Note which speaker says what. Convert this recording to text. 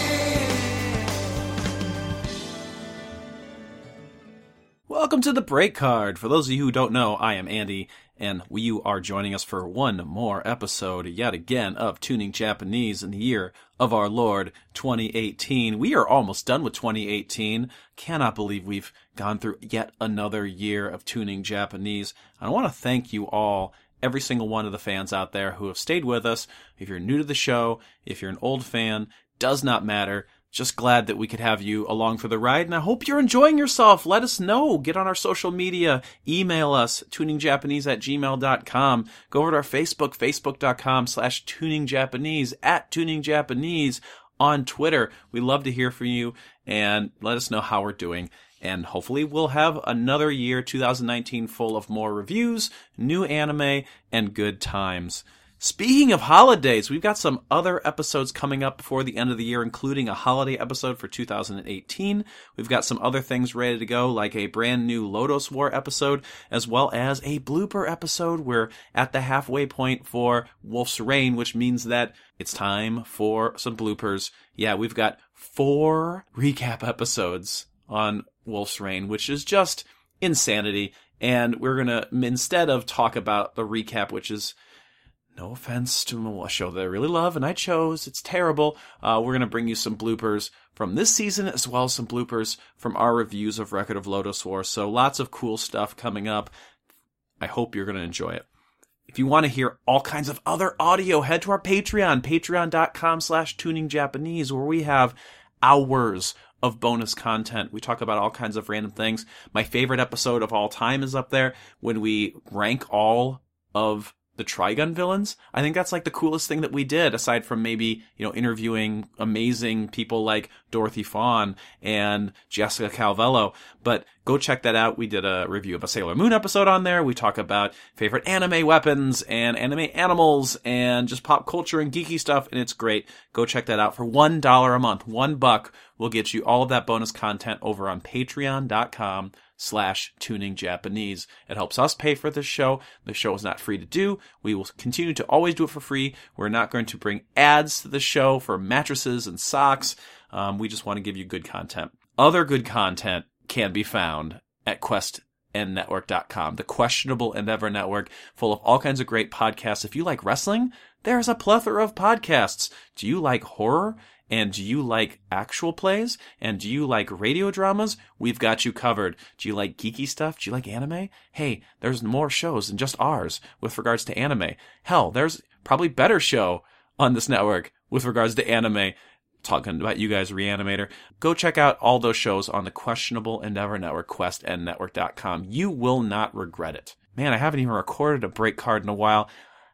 Speaker 1: Welcome to the break card. For those of you who don't know, I am Andy, and you are joining us for one more episode, yet again, of Tuning Japanese in the year of our Lord 2018. We are almost done with 2018. Cannot believe we've gone through yet another year of Tuning Japanese. I want to thank you all every single one of the fans out there who have stayed with us. If you're new to the show, if you're an old fan, does not matter. Just glad that we could have you along for the ride, and I hope you're enjoying yourself. Let us know. Get on our social media. Email us, tuningjapanese at gmail.com. Go over to our Facebook, facebook.com slash tuningjapanese, at tuningjapanese on Twitter. We love to hear from you, and let us know how we're doing. And hopefully we'll have another year, 2019, full of more reviews, new anime, and good times. Speaking of holidays, we've got some other episodes coming up before the end of the year, including a holiday episode for 2018. We've got some other things ready to go, like a brand new Lodos War episode, as well as a blooper episode. We're at the halfway point for Wolf's Reign, which means that it's time for some bloopers. Yeah, we've got four recap episodes on Wolf's Reign, which is just insanity. And we're gonna, instead of talk about the recap, which is no offense to a show that I really love and I chose. It's terrible. Uh, we're going to bring you some bloopers from this season as well as some bloopers from our reviews of Record of Lotus War. So lots of cool stuff coming up. I hope you're going to enjoy it. If you want to hear all kinds of other audio, head to our Patreon, patreon.com slash tuningjapanese, where we have hours of bonus content. We talk about all kinds of random things. My favorite episode of all time is up there when we rank all of the Trigun villains. I think that's like the coolest thing that we did, aside from maybe, you know, interviewing amazing people like Dorothy Fawn and Jessica Calvello. But go check that out. We did a review of a Sailor Moon episode on there. We talk about favorite anime weapons and anime animals and just pop culture and geeky stuff. And it's great. Go check that out for $1 a month. One buck will get you all of that bonus content over on patreon.com slash tuning Japanese. It helps us pay for this show. The show is not free to do. We will continue to always do it for free. We're not going to bring ads to the show for mattresses and socks. Um, we just want to give you good content. Other good content can be found at Quest and network.com the questionable endeavor network full of all kinds of great podcasts if you like wrestling there's a plethora of podcasts do you like horror and do you like actual plays? And do you like radio dramas? We've got you covered. Do you like geeky stuff? Do you like anime? Hey, there's more shows than just ours with regards to anime. Hell, there's probably better show on this network with regards to anime. Talking about you guys, Reanimator. Go check out all those shows on the Questionable Endeavor Network, Quest and Network.com. You will not regret it. Man, I haven't even recorded a break card in a while